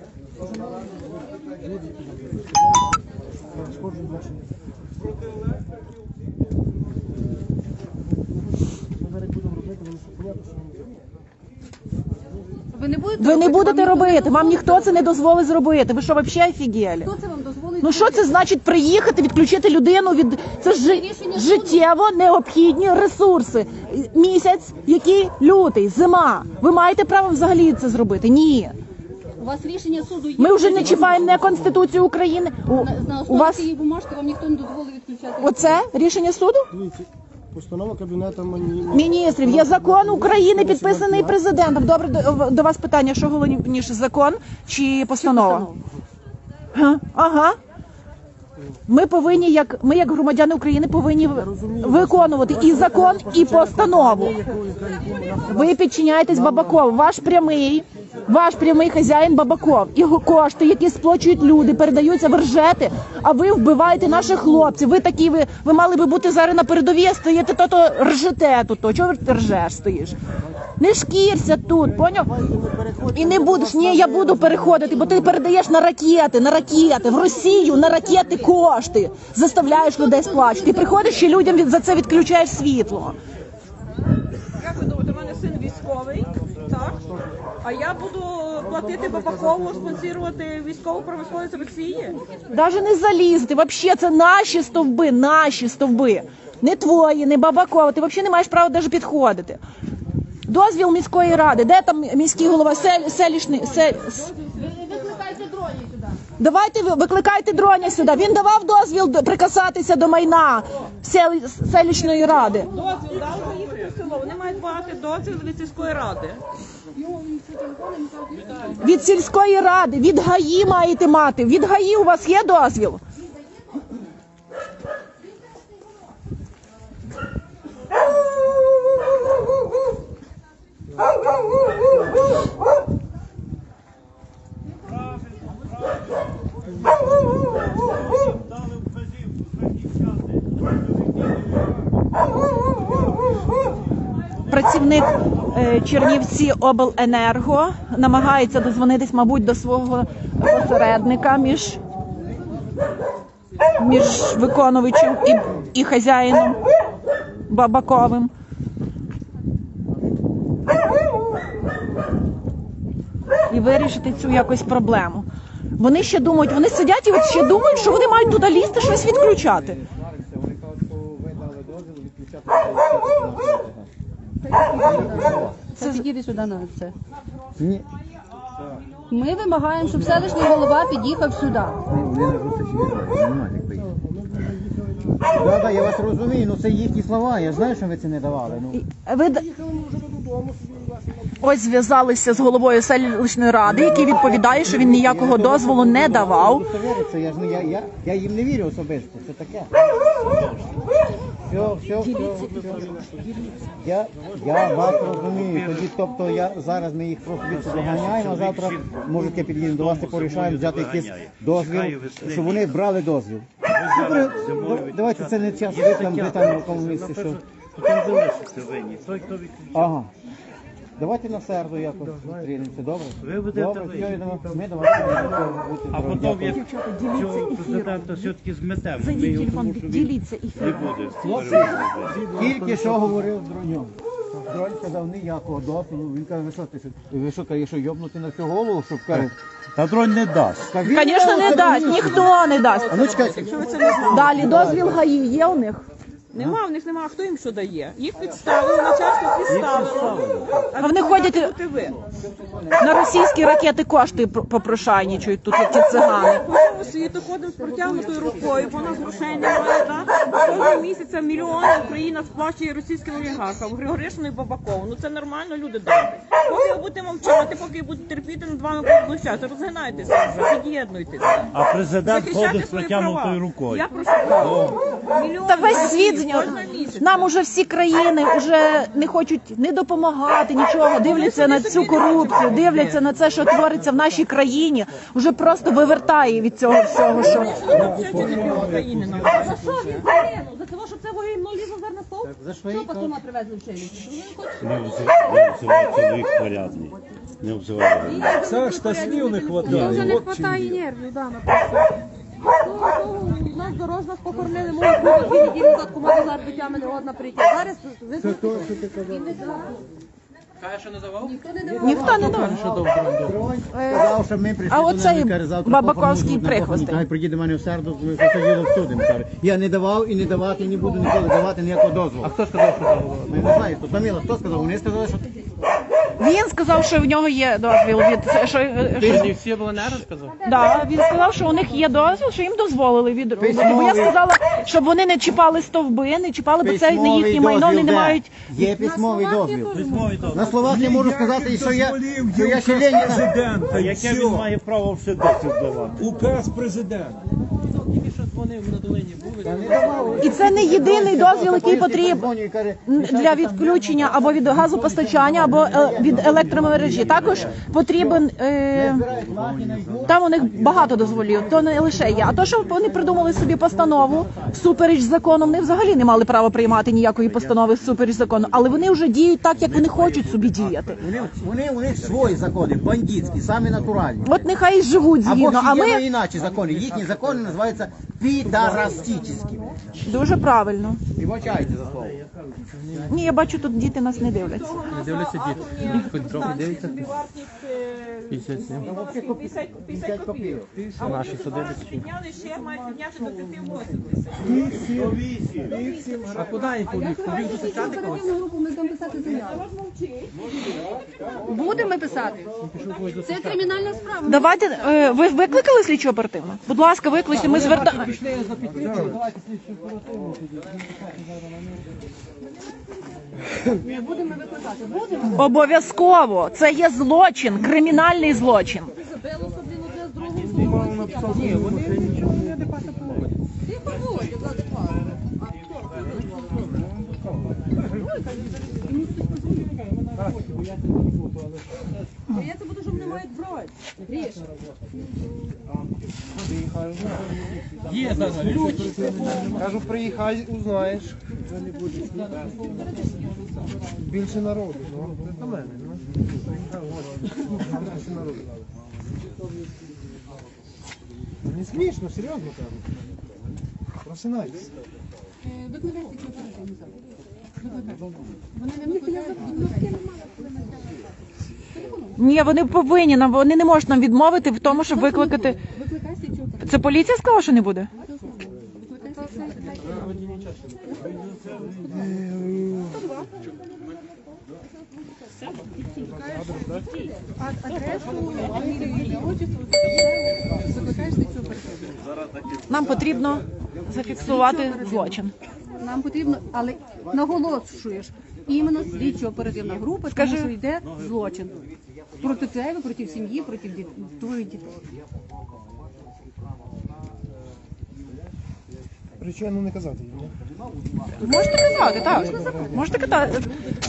Не будете Ви не робити, будете вам ніхто робити, не вам ніхто це не дозволить. зробити. Ви що, взагалі офігели? Хто це вам дозволить? Ну що це значить приїхати, відключити людину від це ж жи- Рішення суду. життєво необхідні ресурси. Місяць, який лютий, зима. Ви маєте право взагалі це зробити? Ні. У вас рішення суду є. Ми вже не чіпаємо не Конституцію України. У, На, на у основі вас цієї бумажки вам ніхто не дозволить відключати. оце рішення суду? Дивіться, Постанова кабінету мені. Міністрів є закон України, підписаний президентом. Добре, до, до вас питання: що головніше, закон чи постанова? Га, Ага. Ми повинні, як ми, як громадяни України, повинні виконувати і закон, і постанову. Ви підчиняєтесь Бабакову. Ваш прямий, ваш прямий хазяїн Бабаков. І кошти, які сплачують люди, передаються в ржети, а ви вбиваєте наших хлопців. Ви такі, ви, ви мали би бути зараз на передовій, а стоїте то, то ржете тут. То. Чого ти ржеш стоїш? Не шкірся тут, поняв? І не будеш. Ні, я буду переходити, бо ти передаєш на ракети, на ракети, в Росію на ракети кошти. Заставляєш людей сплачувати. І приходиш і людям від- за це відключаєш світло. Як ви думаєте, у мене син військовий, так? А я буду платити Бабакову, спонсорувати військову промисловість Росії? Даже не залізти. Вообще це наші стовби, наші стовби. Не твої, не Бабакова. Ти взагалі не маєш права навіть підходити. Дозвіл міської ради. Де там міський голова Сель, селішний сел... с- Давайте ви викликайте дроня сюди. Він давав дозвіл прикасатися до майна сел... селищної ради. Дозвіл дав заїхати. Вони мають мати дозвіл від сільської ради. Від сільської ради, від ГАІ маєте мати. Від ГАІ у вас є дозвіл? Працівник е, Чернівці Обленерго намагається дозвонитись, мабуть, до свого посередника між, між виконувачем і, і хазяїном Бабаковим. І вирішити цю якось проблему. Вони ще думають, вони сидять і от ще думають, що вони мають туди лізти щось відключати. Це сюди на це. Ми вимагаємо, щоб селищний голова під'їхав сюди. Так, так, я вас розумію, ну це їхні слова, я знаю, що ви це не давали. Ну. Ви д- ось зв'язалися з головою селищної ради, який відповідає, що він ніякого дозволу не давав. Удостовериться, я ж не я, я, я їм не вірю особисто. Це таке. Все, все, все. Я, я вас розумію. Тоді, тобто я зараз ми їх просто від доганяємо, а завтра можете під'їздити під'їдемо до вас і порішаємо взяти якийсь дозвіл, щоб вони брали дозвіл. Добре, давайте це не час, ви там, ви там в якому місці, що. Ага. Давайте на середу якось зустрінемося, добре? Ви будете добре, все, йдемо. Ми до вас будемо бути. А потім, як цього президента все-таки зметемо, ми Зайдіть його телефон, тому що він діліться не ефіром. буде. Тільки що говорив з дронем. Дрон сказав ніякого дозволу. Він каже, ви що ти що? Ви що каже, що йобнути на цю голову, щоб каже. Та дрон не дасть. Та він Звісно, не дасть, ніхто не дасть. А ну чекайте. Далі дозвіл ГАІ є у них. Нема, в них нема, хто їм що дає. Їх підставили, начальство підставило. А вони ходять Бути ви. на російські ракети кошти пр- попрошайнічують тут, як ті цигани. По всьому світу ходимо з протягнутою рукою, бо у нас грошей немає. Так? Кожного місяця мільйони Україна сплачує російським олігархам, Григоришину і Бабакову. Ну це нормально, люди добрі. Поки ви будете мовчати, поки будуть терпіти, над вами будуть знущатися. Розгинайтеся вже, під'єднуйтеся. А президент ходить з свої протягнутою рукою. Я прошу. Мільйони Та весь світ місяця. Нам уже всі країни вже не хочуть не допомагати нічого. Дивляться на цю корупцію, дивляться на це, що твориться в нашій країні. Уже просто вивертає від цього всього, що Все тільки України нам. За того, щоб це лізо зараз стовп? За що Що привезли в порядний. Не обзивай. Саш, та слів не Вже хватає. не хватає нервів, да, наприклад. Нас похоронили, мою купу дві неділі назад, кому назад дитя мене одна прийти. Зараз Це то, що ти казав. Ніхто не давав. ніхто не дав. Сказав, що ми прийшли А до оцей каже, завтра Бабаковський похорон будуть на прихвостень. похорон. Хай приїде мене в середу, ми посиділи всюди. каже. Я не давав і не давати, і не буду ніколи давати ніякого дозволу. А хто сказав, що дозволу? Ми не знаємо, хто хто сказав? Вони сказали, що Він сказав, що в нього є дозвіл від що, що Не всі сказав? Да, він сказав, що у них є дозвіл, що їм дозволили відробити. Бо я сказала, щоб вони не чіпали стовби, не чіпали, бо це не їхнє майно, вони не де? мають. Є письмовий дозвіл. На словах я можу сказати, що я, що я ще Леніна. президента, і Яке він все. має право все досі вдавати? Указ президента. Тільки що дзвонив на долині були. І це не єдиний дозвіл, який потрібен для відключення або від газопостачання, або е, від електромережі. Також потрібен е, там у них багато дозволів, то не лише є. А то, що вони придумали собі постанову всупереч закону, вони взагалі не мали права приймати ніякої постанови всупереч закону, але вони вже діють так, як вони хочуть собі діяти. Вони, вони, у них свої закони, бандитські, самі натуральні. От нехай і живуть згідно. А ми іначе закони. Їхні закони називаються підарастичні. дуже правильно. Вибачайте за слово. Ні, я бачу, тут діти нас не дивляться. Не дивляться діти. Хоч трохи дивляться. 57. 50 копійок. Наші судилися. Підняли ще, мають підняти до 580. А куди їх побіг? Побіг зустрічати когось? Ми будемо писати заяву. Будемо писати. Це кримінальна справа. Давайте е, ви викликали слідчу оперативну? Будь ласка, викличте. Ми зверта... Пішли за підтримку, давайте слідчу оперативну тоді. Будемо викликати. Будемо. Обов'язково це є злочин, кримінальний злочин. Ні, вони нічого не адекватно поводять. Є зараз ключ. Кажу, приїхай, узнаєш. Це. Більше народу. Ну, це до мене. Ну. Більше народу. Не смішно, серйозно кажу. Просинайтесь. Викликайте. Викликайте. Вони не викликають. Ні, вони повинні нам, вони не можуть нам відмовити в тому, щоб викликати. Це поліція сказала, що не буде? Нам потрібно зафіксувати злочин. Нам потрібно, але наголошуєш, іменно слідчо оперативна група, Скажи. тому що йде злочин. Проти тебе, проти сім'ї, проти діт- твоїх дітей. Причину не казати ні? Можете казати, так. Можете казати.